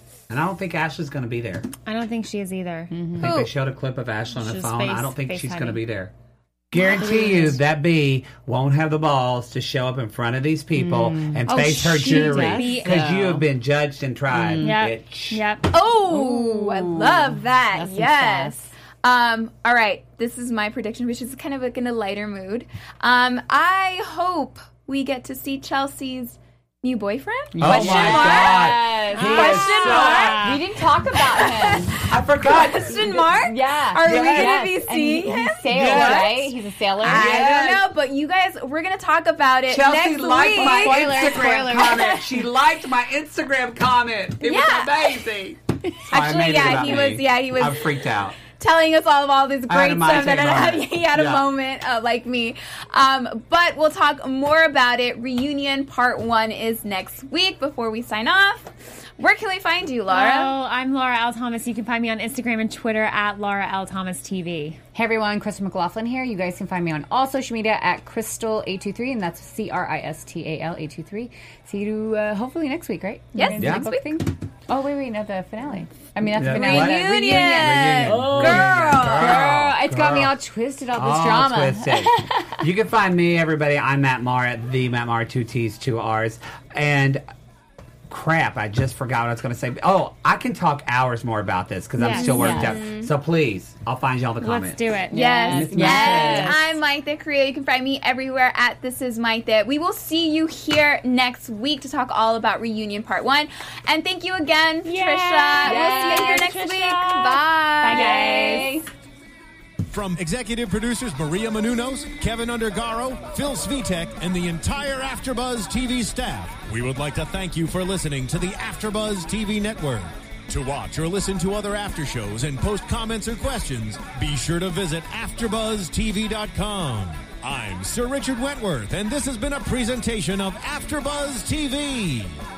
And I don't think Ashley's going to be there. I don't think she is either. I think they showed a clip of Ashley on her She's phone. I face- don't think face she's going to hiding. be there. Guarantee you that B won't have the balls to show up in front of these people and face her she jury does, because you have been judged and tried, Yep. bitch. Yep. Oh, I love that. that's some Yes. Um, all right, this is my prediction, which is kind of like in a lighter mood. Um, I hope we get to see Chelsea's new boyfriend. Oh my god! He is Question so- mark? We didn't talk about him. I forgot. Question mark? yeah. Are Yes. we gonna Yes, be and seeing he- him? He's a sailor, right? He's a sailor. I don't know, but you guys, we're gonna talk about it Chelsea next liked week. my Instagram spoiler. comment. She liked my Instagram comment. It Yeah. was amazing. Actually, yeah, he was- yeah, he was- I'm freaked out. telling us all of all this I had great a mind stuff and tank moment. he had a Yeah. moment uh, like me um, but we'll talk more about it reunion part one is next week before we sign off where can we find you laura Oh, I'm Laura L. Thomas. You can find me on Instagram and Twitter at Laura L. Thomas TV. Hey everyone, Crystal McLaughlin here. You guys can find me on all social media at Crystal823, and that's C R I S T A L 823. See you uh, hopefully next week, right? You Yes, guys do Yeah. the book thing? Oh, wait, wait, no, the finale. I mean, that's Yeah. the finale. Reunion. the Reunion. girl Girl, it's got me Girl. all twisted, all this All drama. twisted. you can find me, everybody. I'm Matt Marr at the Matt Marr, two T's, two R's. And crap, I just forgot what I was going to say. Oh, I can talk hours more about this because I'm Yes. still worked out. So please, I'll find y'all the comments. Let's do it. Yes, yes. Miss Maitha. I'm Maitha Korea. You can find me everywhere at This Is Maitha. We will see you here next week to talk all about reunion part one. And thank you again, Trisha. We'll see you here next week. Bye. Bye, guys. From executive producers Maria Manunos, Kevin Undergaro, Phil Svitek, and the entire Afterbuzz TV staff, we would like to thank you for listening to the Afterbuzz TV network. To watch or listen to other after shows and post comments or questions, be sure to visit AfterbuzzTV.com. I'm Sir Richard Wentworth, and this has been a presentation of Afterbuzz TV.